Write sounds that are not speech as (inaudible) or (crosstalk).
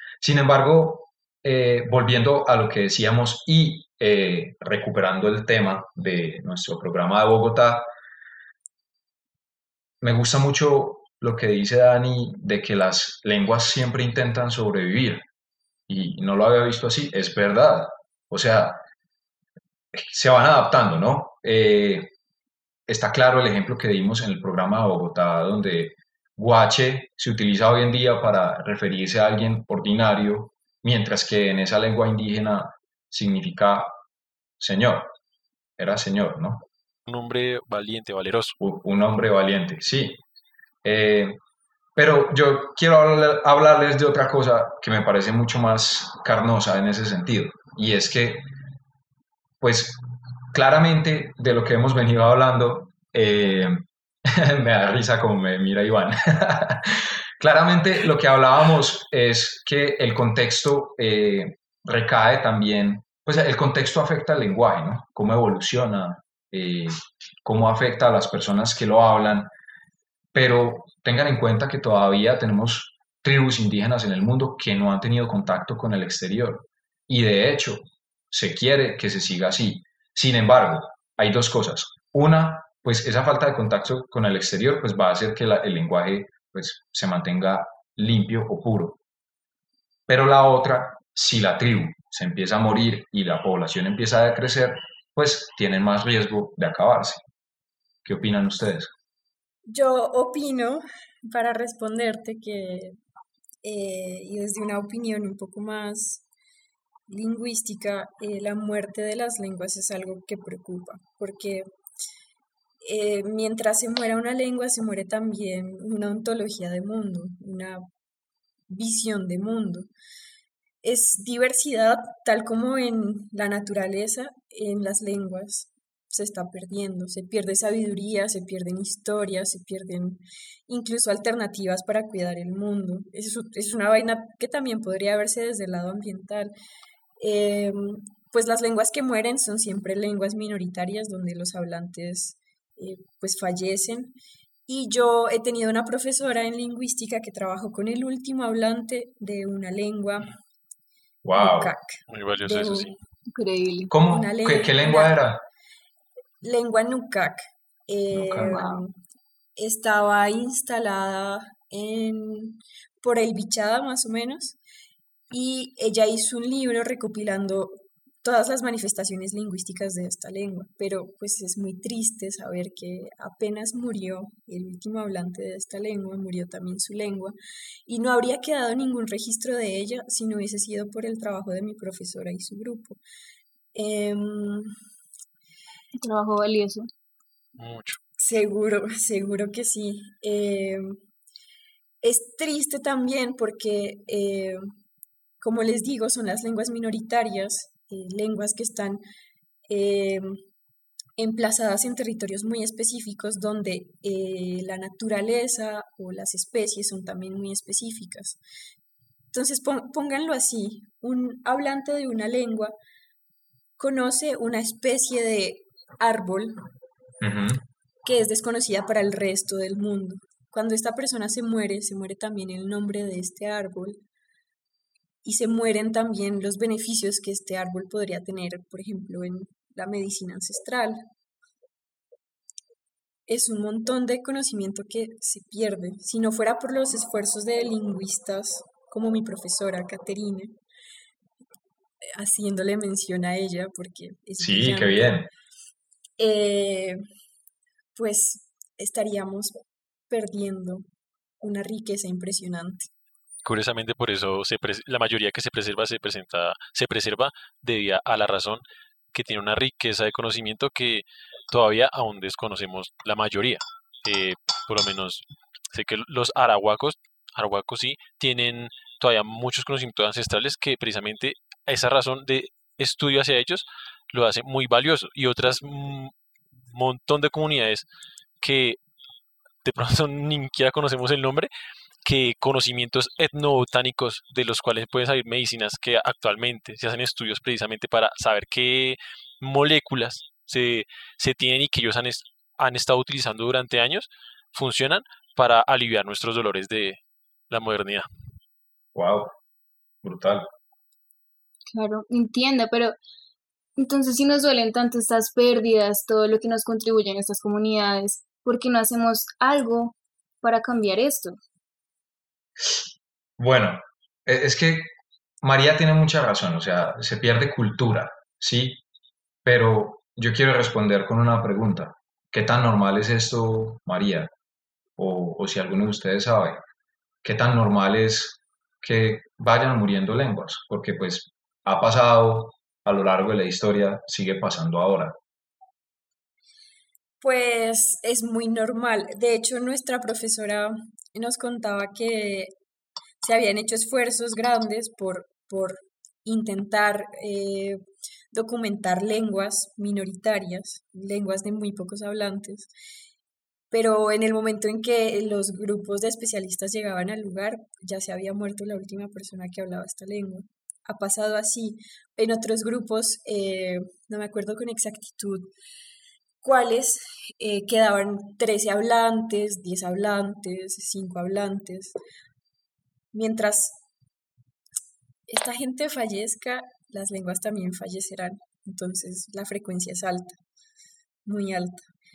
Sin embargo, eh, volviendo a lo que decíamos y eh, recuperando el tema de nuestro programa de Bogotá, me gusta mucho lo que dice Dani de que las lenguas siempre intentan sobrevivir y no lo había visto así, es verdad. O sea, se van adaptando, ¿no? Eh, está claro el ejemplo que dimos en el programa de Bogotá, donde guache se utiliza hoy en día para referirse a alguien ordinario mientras que en esa lengua indígena significa señor, era señor, ¿no? Un hombre valiente, valeroso. Un, hombre valiente, sí. Eh, pero yo quiero hablarles de otra cosa que me parece mucho más carnosa en ese sentido, y es que, pues, claramente de lo que hemos venido hablando, eh, (laughs) me da risa como me mira Iván. (laughs) Claramente lo que hablábamos es que el contexto eh, recae también, pues el contexto afecta al lenguaje, ¿no? Cómo evoluciona, eh, cómo afecta a las personas que lo hablan, pero tengan en cuenta que todavía tenemos tribus indígenas en el mundo que no han tenido contacto con el exterior y de hecho se quiere que se siga así. Sin embargo, hay dos cosas. Una, pues esa falta de contacto con el exterior pues va a hacer que el lenguaje pues se mantenga limpio o puro. Pero la otra, si la tribu se empieza a morir y la población empieza a decrecer, pues tienen más riesgo de acabarse. ¿Qué opinan ustedes? Yo opino, para responderte, que, eh, y desde una opinión un poco más lingüística, eh, la muerte de las lenguas es algo que preocupa, porque eh, mientras se muera una lengua, se muere también una ontología de mundo, una visión de mundo. Es diversidad tal como en la naturaleza, en las lenguas se está perdiendo, se pierde sabiduría, se pierden historias, se pierden incluso alternativas para cuidar el mundo. Es, es una vaina que también podría verse desde el lado ambiental. Em, pues las lenguas que mueren son siempre lenguas minoritarias donde los hablantes eh, pues fallecen. Y yo he tenido una profesora en lingüística que trabajó con el último hablante de una lengua. Wow. Muy valioso eso, sí. Increíble. ¿Cómo? ¿Qué, lengua era? Lengua Nukak. Eh, estaba instalada en, por el Bichada, más o menos, y ella hizo un libro recopilando todas las manifestaciones lingüísticas de esta lengua, pero pues es muy triste saber que apenas murió el último hablante de esta lengua, murió también su lengua, y no habría quedado ningún registro de ella si no hubiese sido por el trabajo de mi profesora y su grupo. Eh, trabajo valioso. Mucho. Seguro, seguro que sí. Em, es triste también porque, eh, como les digo, son las lenguas minoritarias eh, lenguas que están eh, emplazadas en territorios muy específicos donde eh, la naturaleza o las especies son también muy específicas. Entonces, pónganlo así, un hablante de una lengua conoce una especie de árbol que es desconocida para el resto del mundo. Cuando esta persona se muere, se muere también el nombre de este árbol, y se mueren también los beneficios que este árbol podría tener, por ejemplo, en la medicina ancestral. Es un montón de conocimiento que se pierde. Si no fuera por los esfuerzos de lingüistas como mi profesora Caterina, haciéndole mención a ella, porque es Sí, qué bien. Eh, pues estaríamos perdiendo una riqueza impresionante. Curiosamente, por eso la mayoría que se preserva se, presenta, se preserva debido a la razón que tiene una riqueza de conocimiento que todavía aún desconocemos la mayoría. Eh, por lo menos sé que los arahuacos, arahuacos sí, tienen todavía muchos conocimientos ancestrales que precisamente esa razón de estudio hacia ellos lo hace muy valioso. Y otras un montón de comunidades que de pronto (laughs) ni siquiera conocemos el nombre, que conocimientos etnobotánicos de los cuales pueden salir medicinas que actualmente se hacen estudios precisamente para saber qué moléculas se, tienen y que ellos han, han estado utilizando durante años, funcionan para aliviar nuestros dolores de la modernidad. Wow, brutal. Claro, entiendo, pero entonces si nos duelen tanto estas pérdidas, todo lo que nos contribuye en estas comunidades, ¿por qué no hacemos algo para cambiar esto? Bueno, e, es que María tiene mucha razón, o sea, se pierde cultura, sí, pero yo quiero responder con una pregunta. ¿Qué tan normal es esto, María? O, o si alguno de ustedes sabe, ¿qué tan normal es que vayan muriendo lenguas? Porque pues ha pasado a lo largo de la historia, sigue pasando ahora. Pues es muy normal. De hecho, nuestra profesora nos contaba que se habían hecho esfuerzos grandes por, por intentar eh, documentar lenguas minoritarias, lenguas de muy pocos hablantes, pero en el momento en que los grupos de especialistas llegaban al lugar, ya se había muerto la última persona que hablaba esta lengua. Ha pasado así. En otros grupos, eh, no me acuerdo con exactitud, cuáles eh, quedaban 13 hablantes, 10 hablantes, 5 hablantes. Mientras esta gente fallezca, las lenguas también fallecerán. Entonces la frecuencia es alta, muy alta.